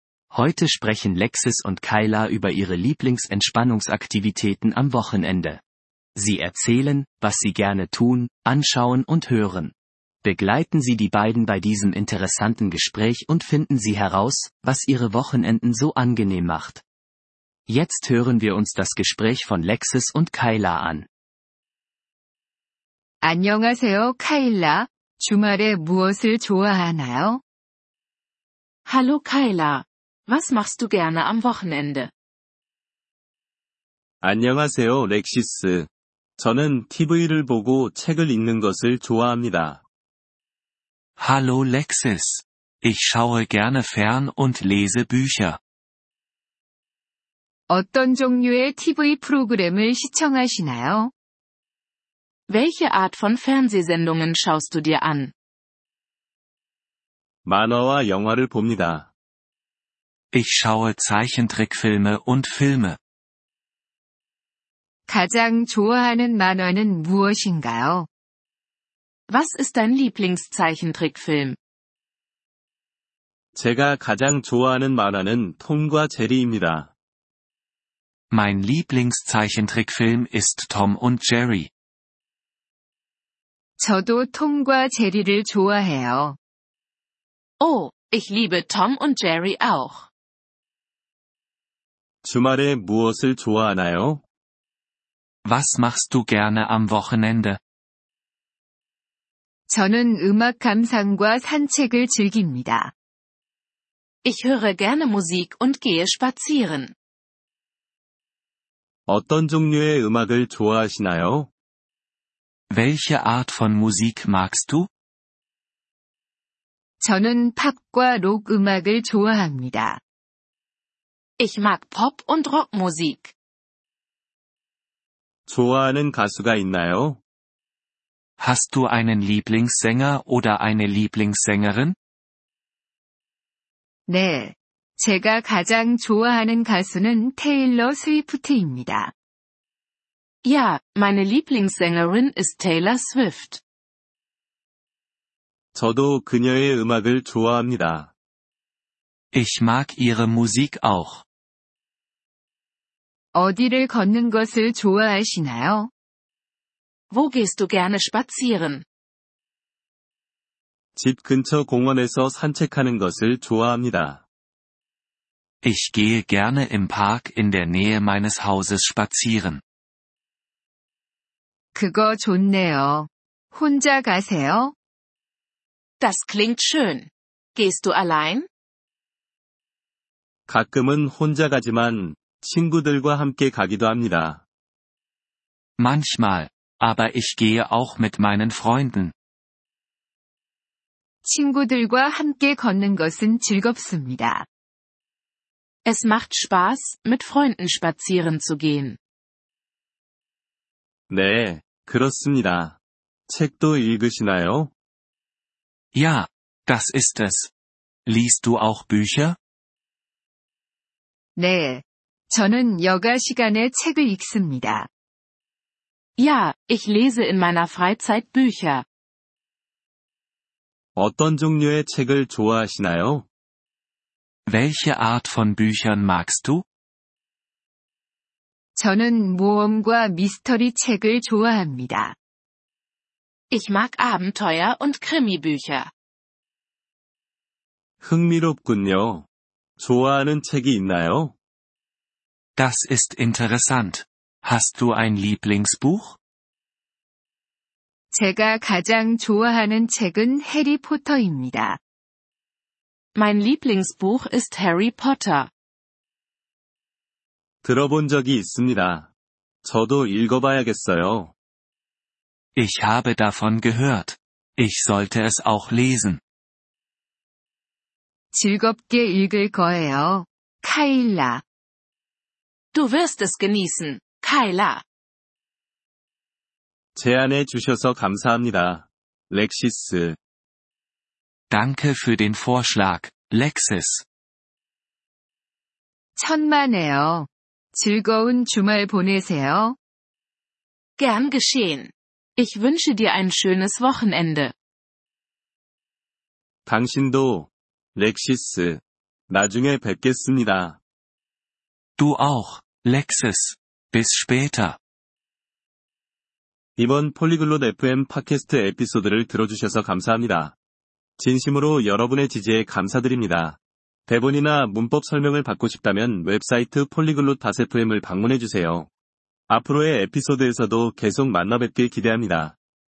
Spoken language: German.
Heute sprechen Lexis und Kyla über ihre Lieblingsentspannungsaktivitäten am Wochenende. Sie erzählen, was sie gerne tun, anschauen und hören. Begleiten Sie die beiden bei diesem interessanten Gespräch und finden Sie heraus, was ihre Wochenenden so angenehm macht. Jetzt hören wir uns das Gespräch von Lexis und Kyla an. 안녕하세요, 카일라. 주말에 무엇을 좋아하나요? Hallo Kyla. Was machst du gerne am Wochenende? 안녕하세요, 렉시스. 저는 TV를 보고 책을 읽는 것을 좋아합니다. Hallo Lexis. Ich schaue gerne fern und lese Bücher. 어떤 종류의 TV 프로그램을 시청하시나요? Welche Art von Fernsehsendungen schaust du dir an? 만화와 영화를 봅니다. Ich schaue Zeichentrickfilme und Filme. 가장 좋아하는 만화는 무엇인가요? Was ist dein Lieblingszeichentrickfilm? 제가 가장 좋아하는 만화는 톰과 제리입니다. Mein Lieblingszeichentrickfilm ist Tom und Jerry. 저도 톰과 제리를 좋아해요. Oh, ich liebe Tom und Jerry auch. 주말에 무엇을 좋아하나요? Was machst du gerne am Wochenende? 저는 음악 감상과 산책을 즐깁니다. Ich höre gerne Musik und gehe spazieren. 어떤 종류의 음악을 좋아하시나요? Welche Art von Musik magst du? 저는 팝과 록 음악을 좋아합니다. Ich mag Pop- und Rockmusik. 좋아하는 가수가 있나요? Hast du einen Lieblingssänger oder eine Lieblingssängerin? 네. 제가 가장 좋아하는 가수는 테일러 스위프트입니다. Ja, meine Lieblingssängerin ist Taylor Swift. 저도 그녀의 음악을 좋아합니다. Ich mag ihre Musik auch. 어디를 걷는 것을 좋아하시나요? Wo gehst du gerne spazieren? 집 근처 공원에서 산책하는 것을 좋아합니다. Ich gehe gerne im Park in der Nähe meines Hauses spazieren. 그거 좋네요. 혼자 가세요? Das klingt schön. Gehst du allein? 가끔은 혼자 가지만 친구들과 함께 가기도 합니다. Manchmal. Aber ich gehe auch mit meinen Freunden. 친구들과 함께 걷는 것은 즐겁습니다. Es macht Spaß, mit Freunden spazieren zu gehen. 네, 그렇습니다. 책도 읽으시나요? Ja, das ist es. Liest du auch Bücher? 네. 저는 여가 시간에 책을 읽습니다. Ja, ich lese in meiner Freizeit Bücher. 어떤 종류의 책을 좋아하시나요? Welche Art von Büchern magst du? 저는 모험과 미스터리 책을 좋아합니다. Ich mag Abenteuer- und Krimi-Bücher. 흥미롭군요. 좋아하는 책이 있나요? Das ist interessant. Hast du ein Lieblingsbuch? 제가 가장 좋아하는 책은 해리포터입니다. Mein Lieblingsbuch ist Harry Potter. 들어본 적이 있습니다. 저도 읽어봐야겠어요. Ich habe davon gehört. Ich sollte es auch lesen. 즐겁게 읽을 거예요. 카일라. Du wirst es genießen, Kyla. 제안해 주셔서 감사합니다. 렉시스. Danke für den Vorschlag, Lexis. 천만에요. 즐거운 주말 보내세요. Gern geschehen. Ich wünsche dir ein schönes Wochenende. 당신도, 렉시스. 나중에 뵙겠습니다. Du auch, Lexis. Bis später. 이번 폴리글롯 FM 팟캐스트 에피소드를 들어주셔서 감사합니다. 진심으로 여러분의 지지에 감사드립니다. 대본이나 문법 설명을 받고 싶다면 웹사이트 폴리글롯 FM을 방문해주세요. 앞으로의 에피소드에서도 계속 만나뵙길 기대합니다.